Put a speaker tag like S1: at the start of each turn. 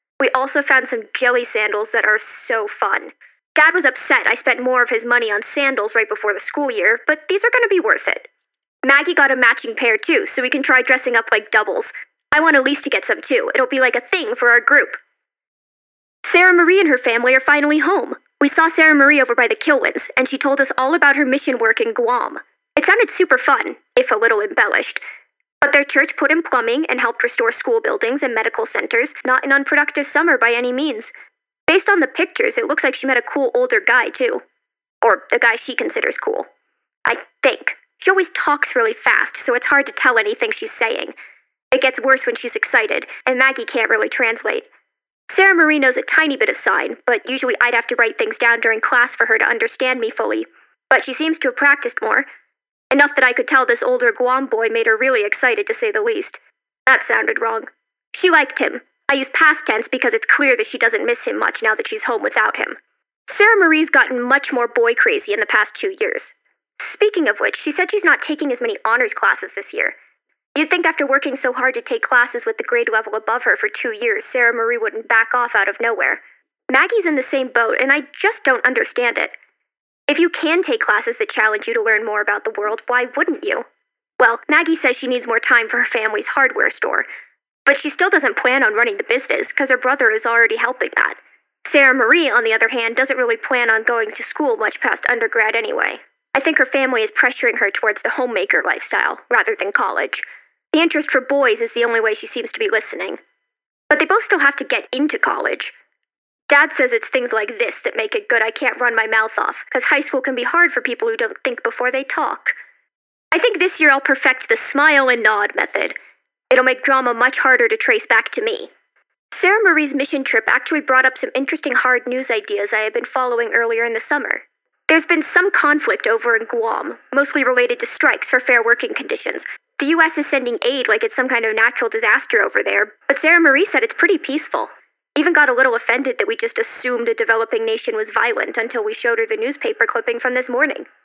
S1: We also found some jelly sandals that are so fun. Dad was upset I spent more of his money on sandals right before the school year, but these are going to be worth it. Maggie got a matching pair too, so we can try dressing up like doubles. I want Elise to get some too. It'll be like a thing for our group. Sarah Marie and her family are finally home. We saw Sarah Marie over by the Kilwins, and she told us all about her mission work in Guam. It sounded super fun, if a little embellished. But their church put in plumbing and helped restore school buildings and medical centers, not an unproductive summer by any means. Based on the pictures, it looks like she met a cool older guy, too. Or a guy she considers cool. I think. She always talks really fast, so it's hard to tell anything she's saying. It gets worse when she's excited, and Maggie can't really translate. Sarah Marie knows a tiny bit of sign, but usually I'd have to write things down during class for her to understand me fully. But she seems to have practiced more. Enough that I could tell this older Guam boy made her really excited, to say the least. That sounded wrong. She liked him. I use past tense because it's clear that she doesn't miss him much now that she's home without him. Sarah Marie's gotten much more boy crazy in the past two years. Speaking of which, she said she's not taking as many honors classes this year. You'd think after working so hard to take classes with the grade level above her for two years, Sarah Marie wouldn't back off out of nowhere. Maggie's in the same boat, and I just don't understand it. If you can take classes that challenge you to learn more about the world, why wouldn't you? Well, Maggie says she needs more time for her family's hardware store, but she still doesn't plan on running the business because her brother is already helping that. Sarah Marie, on the other hand, doesn't really plan on going to school much past undergrad anyway. I think her family is pressuring her towards the homemaker lifestyle rather than college. The interest for boys is the only way she seems to be listening. But they both still have to get into college. Dad says it's things like this that make it good I can't run my mouth off, because high school can be hard for people who don't think before they talk. I think this year I'll perfect the smile and nod method. It'll make drama much harder to trace back to me. Sarah Marie's mission trip actually brought up some interesting hard news ideas I had been following earlier in the summer. There's been some conflict over in Guam, mostly related to strikes for fair working conditions, the US is sending aid like it's some kind of natural disaster over there, but Sarah Marie said it's pretty peaceful. Even got a little offended that we just assumed a developing nation was violent until we showed her the newspaper clipping from this morning.